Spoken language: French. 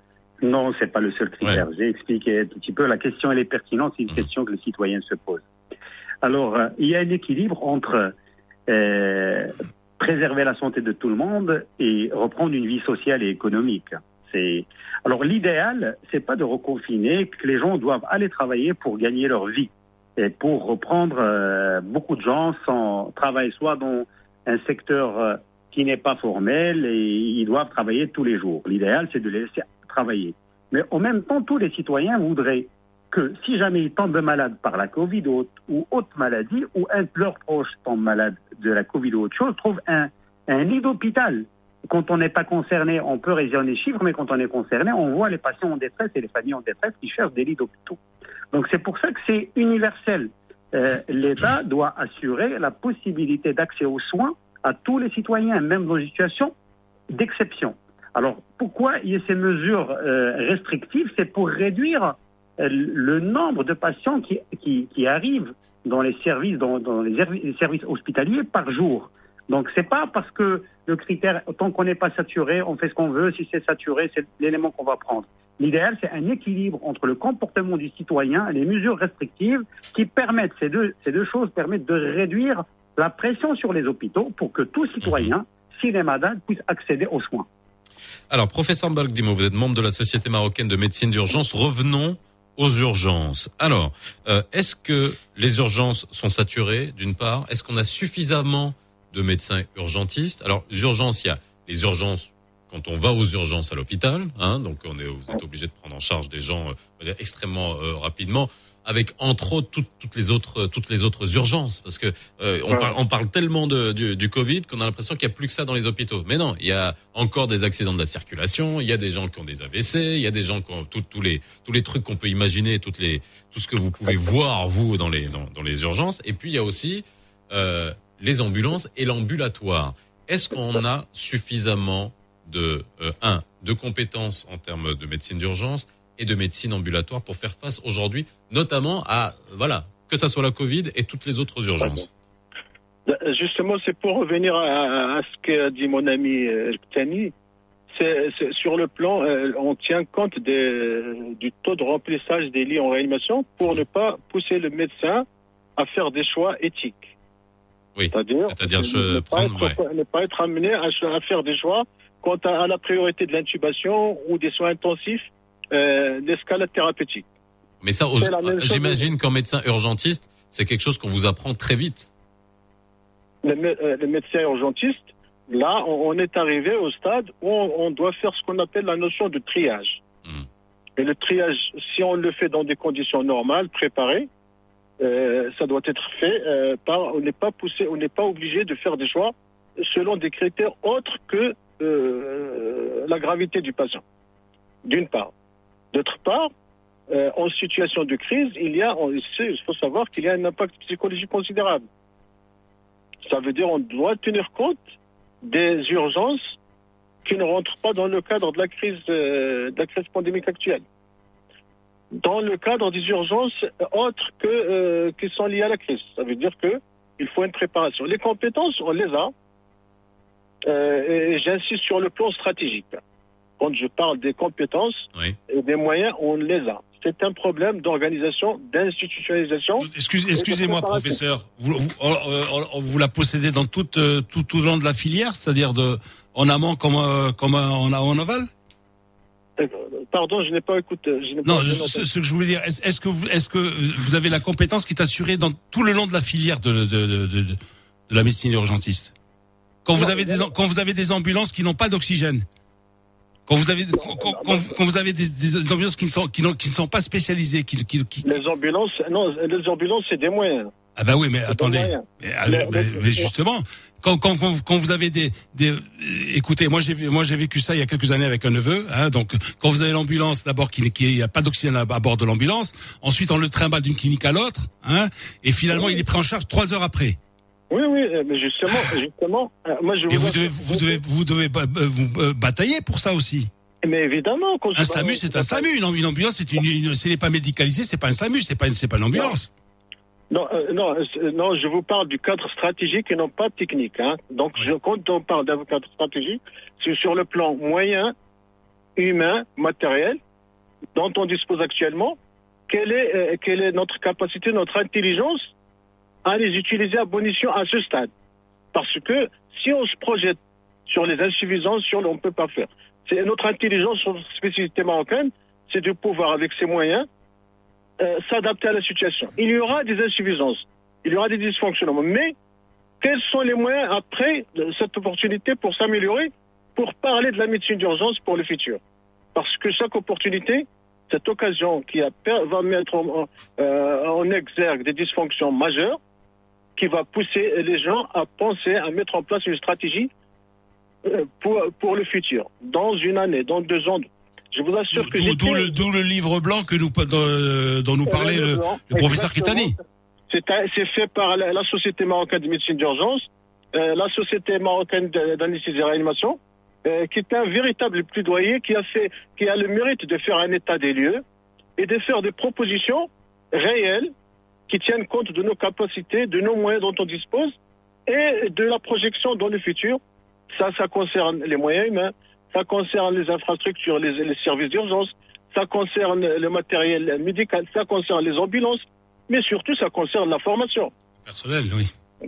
Non, c'est pas le seul critère. J'ai expliqué un petit peu. La question, elle est pertinente. C'est une mmh. question que le citoyen se pose. Alors, euh, il y a un équilibre entre euh, préserver la santé de tout le monde et reprendre une vie sociale et économique. Alors l'idéal, c'est pas de reconfiner, que les gens doivent aller travailler pour gagner leur vie et pour reprendre. Euh, beaucoup de gens sans travail, soit dans un secteur qui n'est pas formel et ils doivent travailler tous les jours. L'idéal, c'est de les laisser travailler. Mais en même temps, tous les citoyens voudraient que si jamais ils tombent malades par la Covid ou, autre maladie, ou un de leurs proches tombe malade de la Covid ou autre chose, trouve un, lit d'hôpital. Quand on n'est pas concerné, on peut raisonner les chiffres, mais quand on est concerné, on voit les patients en détresse et les familles en détresse qui cherchent des lits d'hôpitaux. Donc c'est pour ça que c'est universel. Euh, L'État doit assurer la possibilité d'accès aux soins à tous les citoyens, même dans une situation d'exception. Alors pourquoi il y a ces mesures euh, restrictives? C'est pour réduire le nombre de patients qui, qui, qui arrivent dans les services, dans, dans les, services hospitaliers par jour. Donc c'est pas parce que le critère, tant qu'on n'est pas saturé, on fait ce qu'on veut. Si c'est saturé, c'est l'élément qu'on va prendre. L'idéal, c'est un équilibre entre le comportement du citoyen et les mesures restrictives qui permettent, ces deux, ces deux choses permettent de réduire la pression sur les hôpitaux pour que tout citoyen, s'il est malade, puisse accéder aux soins. Alors, professeur Balkdimo, vous êtes membre de la Société marocaine de médecine d'urgence. Revenons aux urgences. Alors, euh, est-ce que les urgences sont saturées, d'une part? Est-ce qu'on a suffisamment de médecins urgentistes? Alors, les urgences, il y a les urgences quand on va aux urgences à l'hôpital, hein, donc on est, vous êtes obligé de prendre en charge des gens euh, extrêmement euh, rapidement avec entre autres toutes, les autres toutes les autres urgences parce que euh, on, parle, on parle tellement de, du, du Covid qu'on a l'impression qu'il y a plus que ça dans les hôpitaux. Mais non, il y a encore des accidents de la circulation, il y a des gens qui ont des AVC, il y a des gens qui ont tous les tous les trucs qu'on peut imaginer, toutes les tout ce que vous pouvez voir vous dans les dans, dans les urgences. Et puis il y a aussi euh, les ambulances et l'ambulatoire. Est-ce qu'on a suffisamment de euh, un de compétences en termes de médecine d'urgence et de médecine ambulatoire pour faire face aujourd'hui, notamment à, voilà, que ça soit la Covid et toutes les autres urgences. Euh, justement, c'est pour revenir à, ce qu'a dit mon ami euh, Tani. C'est, sur le plan, euh, on tient compte du taux de remplissage des lits en réanimation pour ne pas pousser le médecin à faire des choix éthiques. Oui, c'est-à-dire, ne, pas être, ne, pas être, amené à, faire des choix quant à la priorité de l'intubation ou des soins intensifs euh, l'escalade thérapeutique. Mais ça, j'imagine qu'en médecin urgentiste, c'est quelque chose qu'on vous apprend très vite. Le, euh, médecin urgentiste, là, on, est arrivé au stade où on, doit faire ce qu'on appelle la notion de triage. Hmm. Et le triage, si on le fait dans des conditions normales, préparées, euh, ça doit être fait par. On n'est pas poussé, on n'est pas obligé de faire des choix selon des critères autres que euh, la gravité du patient, d'une part. D'autre part, euh, en situation de crise, il y a, il faut savoir qu'il y a un impact psychologique considérable. Ça veut dire qu'on doit tenir compte des urgences qui ne rentrent pas dans le cadre de la crise, euh, de la crise pandémique actuelle. Dans le cadre des urgences autres que euh, qui sont liées à la crise, ça veut dire que il faut une préparation. Les compétences, on les a. Euh, et j'insiste sur le plan stratégique. Quand je parle des compétences et des moyens, on les a. C'est un problème d'organisation, d'institutionnalisation. Excusez-moi, professeur. Vous, vous, oh, oh, vous, la possédez dans tout, tout, tout le long de la filière, c'est-à-dire de en amont comme, euh, comme en, en aval? Euh, Pardon, je n'ai pas écouté. non, ce, que je voulais dire, est-ce que vous, est-ce que vous avez la compétence qui est assurée dans tout le long de la filière de, de, de, de, de la médecine urgentiste? Quand vous avez des quand vous avez des ambulances qui n'ont pas d'oxygène, quand vous avez quand, quand, vous avez des, des, ambulances qui ne sont qui, qui ne sont pas spécialisées, qui, qui, qui... les ambulances, non, les ambulances c'est des moyens. Ah bah oui, mais attendez. Ah, mais, mais, justement, quand, quand, quand vous avez des, des écoutez, moi j'ai moi j'ai vécu ça il y a quelques années avec un neveu. Hein, donc quand vous avez l'ambulance d'abord qui n'y a pas d'oxygène à, bord de l'ambulance, ensuite on le trimballe d'une clinique à l'autre, hein, et finalement il est pris en charge trois heures après. Oui, oui, euh, mais justement, justement, euh, moi je. Et vous devez, vous devez, vous devez vous batailler pour ça aussi. Mais évidemment, quand un SAMU, c'est un SAMU. Une ambulance, c'est une, une, c'est pas médicalisé, c'est pas un SAMU, c'est pas, c'est pas une ambulance. Non, euh, non, euh, non, je vous parle du cadre stratégique et non pas technique. Hein. Donc, je, quand on parle d'un cadre stratégique, c'est sur le plan moyen, humain, matériel, dont on dispose actuellement. Quelle est, euh, quelle est notre capacité, notre intelligence à les utiliser à bon escient à ce stade Parce que si on se projette sur les insuffisances, sur on ne peut pas faire. C'est notre intelligence, notre spécificité marocaine, c'est de pouvoir, avec ses moyens, euh, s'adapter à la situation. Il y aura des insuffisances, il y aura des dysfonctionnements, mais quels sont les moyens après cette opportunité pour s'améliorer, pour parler de la médecine d'urgence pour le futur? Parce que chaque opportunité, cette occasion qui va mettre en, euh, en exergue des dysfonctions majeures, qui va pousser les gens à penser, à mettre en place une stratégie euh, pour, pour le futur, dans une année, dans deux ans, je vous assure que d'où le, le, livre blanc que nous, dont nous parlait le, le, professeur Kitani. C'est fait par la, Société marocaine de médecine d'urgence, euh, la Société marocaine d'anesthésie et réanimation, euh, qui est un véritable plaidoyer qui a fait, qui a le mérite de faire un état des lieux et de faire des propositions réelles qui tiennent compte de nos capacités, de nos moyens dont on dispose et de la projection dans le futur. Ça, ça concerne les moyens humains, ça concerne les infrastructures, les, les services d'urgence, ça concerne le matériel médical, ça concerne les ambulances, mais surtout ça concerne la formation. Personnel, oui.